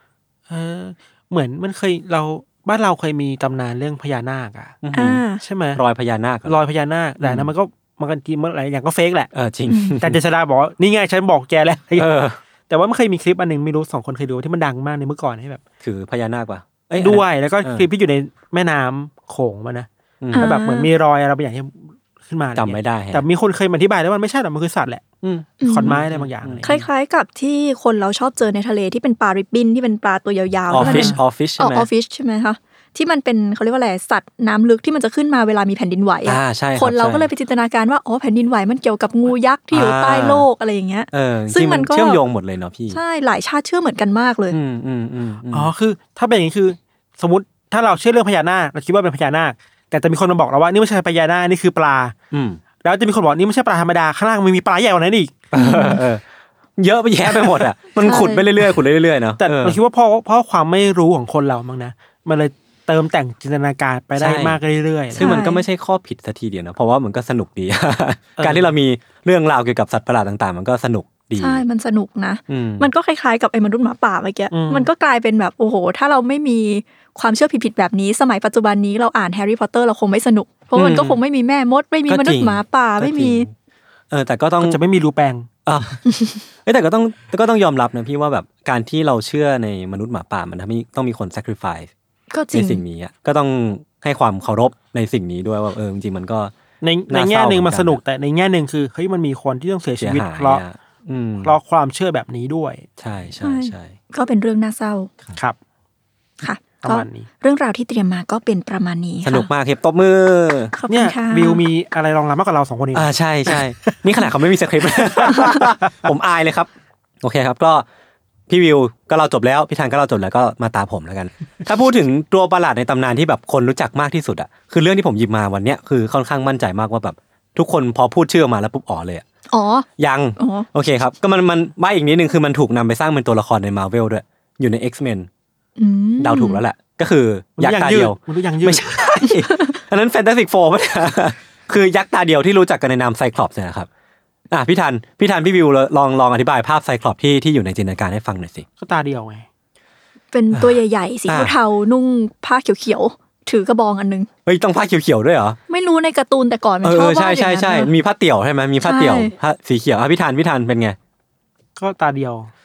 เออ เหมือนมันเคยเราบ้านเราเคยมีตำนานเรื่องพญานาคอะ อืม อ่า ใช่ไหม รอยพญานาค รอยพญานาคแต่อันนั้นมันก็มันกันทีมันหลายอย่างก็เฟกแหละ เออจริง แต่เจษดาบอกว่านี่ไงฉันบอกแก แล้ว เออ แต่ว่ามันเคยมีคลิปอันหนึ่งไม่รู้สองคนเคยดูที่มันดังมากในเมื่อก่อนที่แบบ ถือพญานาคป่ะเอ้อันนั้น ด้วยแล้วก็ เออ คลิปที่อยู่ในแม่น้ำโขงมันนะ อืม อ่า แล้วแบบเหมือนมีรอยอะไรบางอย่างที่ขึ้นมาอะร จำไม่ เงี้ย ได้แฮะ แต่มีคนเคยมาอธิบายแล้วมันไม่ใช่หรอกมันคือสัตว์แหละ อืม ขอนไม้อะไรบางอย่างอะไร คล้ายๆกับที่คนเราชอบเจอในทะเลที่เป็นปลาริบบินที่เป็นปลาตัวยาวๆ ออฟฟิที่มันเป็ ศ น ออฟฟิศ อ ใช่ อไหกม ออฟฟิศใช่ไหมคะที่มันเป็นเขาเรียกว่าอะไรสัตว์น้ำลึกที่มันจะขึ้นมาเวลามีแผ่นดินไหวอะ อ่าใช่บ คนเราก็เลยไป ใช่ จินตนาการว่าอ๋อแผ่นดินไหวมันเกี่ยวกับงูยักษ์ที่อยู่ อ่า ใต้โลกอะไรอย่างเงี้ย เออ ซึ่ง จริๆ มันก็ เชื่อมโยงหมดเลยเนาะพี่ ใช่หลายชาติเชื่อเหมือนกันมากเลย อืมอืมอืมม อ๋อคือ ถ้าเป็นอย่างนี้คือ สมมติถ้าเราเชื่อเรื่องพญานาคเราคิดว่าเป็นพญานาค แต่จะมีคนมาบอกเราว่านี่ไม่ใช่พญานาคนี่คือปลา อืม แล้วจะมีคนบอกนี่ไม่ใช่ปลาธรรมดาข้างล่างมันมีปลาใหญ่กว่านั้นอีก เออเออเยอะไปแยะไปหมดอ่ะ มัน ใช่ ขุดไปเรื่อยๆขุดไปเรื่อยๆเนาะ แต่ เออ เราคิดว่าเพราะเพราะความไม่รู้ของคนเรามั้งนะมันเลยเติมแต่งจินตนาการไปได้ ใช่ มากเรื่อยๆ ซึ่งมันก็ไม่ใช่ข้อผิดสักทีเดียวนะเพราะว่ามันก็สนุกดี การที่เรามีเรื่องราวเกี่ยวกับสัตว์ประหลาดต่างๆ มันก็สนุกดี ใช่มันสนุกนะ อืม มันก็คล้ายๆกับไอ้มนุษย์หมาป่าเมื่อกี้ อืม มันก็กลายเป็นแบบโอ้โห ถ้าเราไม่มีความเชื่อผิดๆแบบนี้ สมัยปัจจุบันนี้เราอ่านแฮร์รี่พอตเตอร์เราคงไม่สนุกเพราะมันก็ อืม คงไม่มีแม่มด ไม่มีมนุษย์หมาป่า ก็จริง ไม่มี เออแต่ก็ต้อง จะไม่มีรูแปลง อ่ะ เอ้ยแต่ก็ต้องแต่ก็ต้องยอมรับนะพี่ว่าแบบการที่เราเชื่อในมนุษย์หมาป่ามันทำให้ต้องมีคน sacrifice ก็จ ใน ริง สิ่งนี้อะก็ต้องให้ความเคารพในสิ่งนี้ด้วยว่าเออจริงๆมันก็ ในใน น่าเศร้า แง่หนึ่งมัน เหมือนกัน สนุกแต่ในแง่หนึ่งคือเฮ้ยมันมีคนที่ต้องเสีย เสี ชี ย วิต หาย เพราะ อะอืม เพราะความเชื่อแบบนี้ด้วย ใช่ใช่ใช่ ก็เป็นเรื่องน่าเศร้า ครับ ค่ะ ประ ก็ มาณนี้ เรื่องราวที่เตรียมมาก็เป็นประมาณนี้ค่ะ สนุกมากครับตบมือ ขอบคุ เนี่ย ณค่ะ วิวมีอะไรรองรับมากกว่าเราสองคนอีก อ่าใช่ ใช่ นี่ขนาดเขาไม่มีสคริปต์ ผมอายเลยครับ โอเคครับก็พี่วิวก็เราจบแล้ว พี่ธันก็เราจบแล้วก็มาตามผมแล้วกัน ถ้าพูดถึงตัวประหลาดในตำนานที่แบบคนรู้จักมากที่สุดอ่ะคือเรื่องที่ผมหยิบมาวันเนี้ยคือค่อนข้างมั่นใจมากว่าแบบทุกคนพอพูดชื่อออกมาแล้วปุ๊บอ๋อเลยอะ อ๋อ ยัง อ๋อ โอเคครับ ก็มันมันใบอีกนิดนึงคือมันถูกนำไปสร้างเป็นตัวละครในมาเวลด้วย อยู่ใน X-Men อืม เดาถูกแล้วแหละ ก็คือ มัน ยักษ์รู้ง ตา ยื เดี ด ยว มันรู้ยังยืด ไม่ใช่ อันนั้นแฟนตาซีโฟร์ป่ะเนี่ย คือยักษ์ตาเดียวที่รู้จักกันในนามไซคลอปส์เนี่ยนะครับ อ่ะพี่ทัน พี่ทันพี่วิวลองลองอธิบายภาพไซคลอปที่ที่อยู่ในจินตนาการให้ฟังหน่อยสิ ก็ตาเดียวไง เป็นตัวใหญ่ๆ สี อ่า เทาๆนุ่งผ้าเขียวๆ ถือกระบองอันนึง เฮ้ยต้องผ้าเขียวๆด้วยเหรอ ไม่รู้ในการ์ตูนแต่ก่อนมัน เอ ชอบ อ วาด ใช่ อย่าง ใช่ นั้น ใช่ นะ มีผ้าเตี่ยวใช่ไหมมีผ้าเตี่ยว ใช่ ผ้าสีเขียวอ่ะพี่ทันพี่ทันเป็นไง ก็ตาเดียว